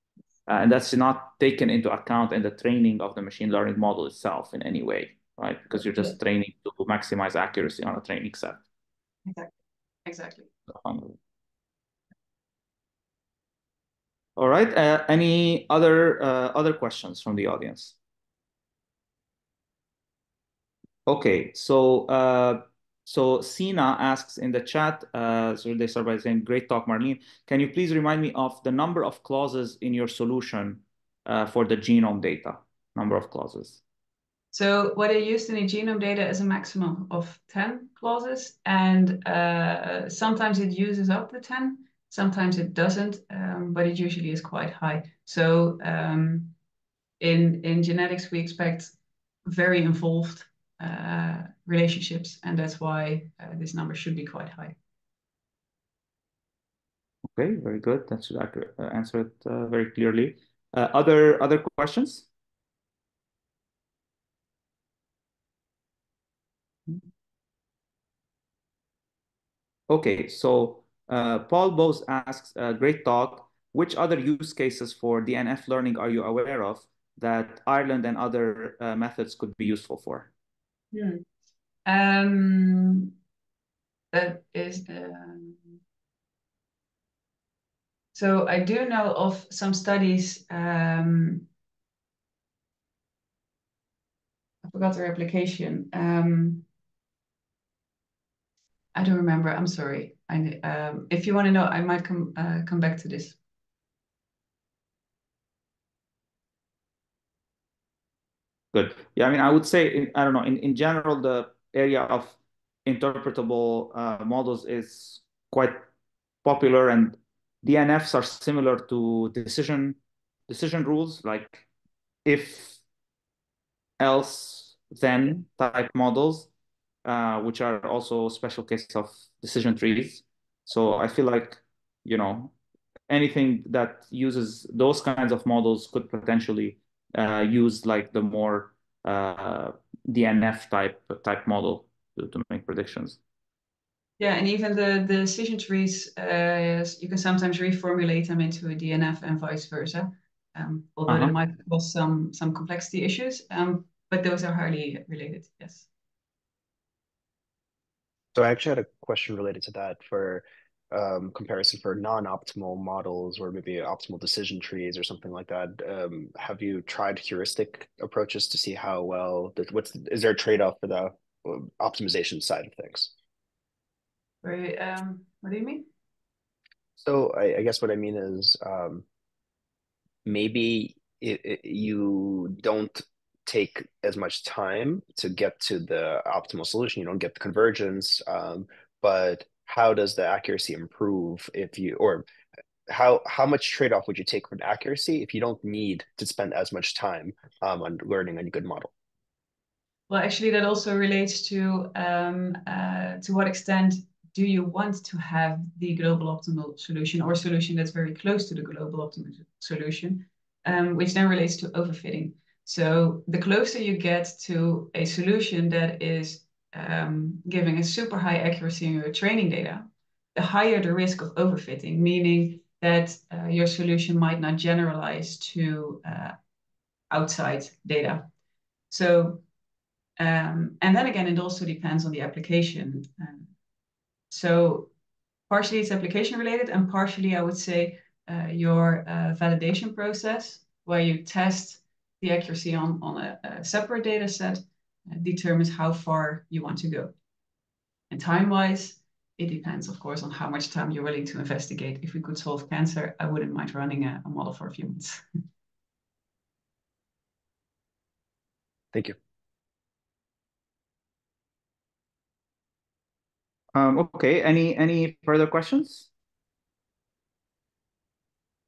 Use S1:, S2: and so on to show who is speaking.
S1: Uh, and that's not taken into account in the training of the machine learning model itself in any way, right? Because you're just training to maximize accuracy on a training set.
S2: Exactly. Exactly.
S1: All right. Uh, any other uh, other questions from the audience? Okay, so uh, so Sina asks in the chat. Uh, so they start by saying, "Great talk, Marleen. Can you please remind me of the number of clauses in your solution uh, for the genome data? Number of clauses."
S2: So what I used in the genome data is a maximum of 10 clauses, and uh, sometimes it uses up the 10, sometimes it doesn't, um, but it usually is quite high. So um, in, in genetics, we expect very involved uh, relationships, and that's why uh, this number should be quite high.
S1: Okay, very good. That should uh, answer it uh, very clearly. Uh, other other questions? Okay, so Paul Bose asks, great talk. Which other use cases for DNF learning are you aware of that IRELAND and other methods could be useful for?
S2: Hmm. Um, that is, um, so I do know of some studies. Um, I forgot the replication. Um, I don't remember. I'm sorry. I, um, if you want to know, I might come uh, come back to this.
S1: Good. Yeah, I mean, I would say, I don't know, in, in general, the area of interpretable uh, models is quite popular and DNFs are similar to decision decision rules, like if else then type models. Uh, which are also special cases of decision trees. So I feel like, you know, anything that uses those kinds of models could potentially uh, use like the more uh, DNF type type model to, to make predictions.
S2: Yeah, and even the, the decision trees, uh, you can sometimes reformulate them into a DNF and vice versa. Um, although uh -huh. there might cause some some complexity issues, um, but those are highly related. Yes.
S3: So I actually had a question related to that for um, comparison for non-optimal models or maybe optimal decision trees or something like that. Um, have you tried heuristic approaches to see how well, what's, is there a trade-off for the um, optimization side of things?
S2: Right. Um, what do you mean?
S3: So I, I guess what I mean is um, maybe it, it, you don't take as much time to get to the optimal solution. You don't get the convergence, um, but how does the accuracy improve if you or how how much trade off would you take from accuracy if you don't need to spend as much time um, on learning a good model?
S2: Well, actually, that also relates to um, uh, to what extent do you want to have the global optimal solution or solution that's very close to the global optimal solution, um, which then relates to overfitting. So the closer you get to a solution that is um, giving a super high accuracy in your training data, the higher the risk of overfitting, meaning that uh, your solution might not generalize to uh, outside data. So, um, and then again, it also depends on the application. Um, so partially it's application related and partially I would say uh, your uh, validation process where you test the accuracy on, on a, a separate data set determines how far you want to go. And time-wise, it depends, of course, on how much time you're willing to investigate. If we could solve cancer, I wouldn't mind running a, a model for a few months.
S3: Thank you.
S1: Um, okay, any any further questions?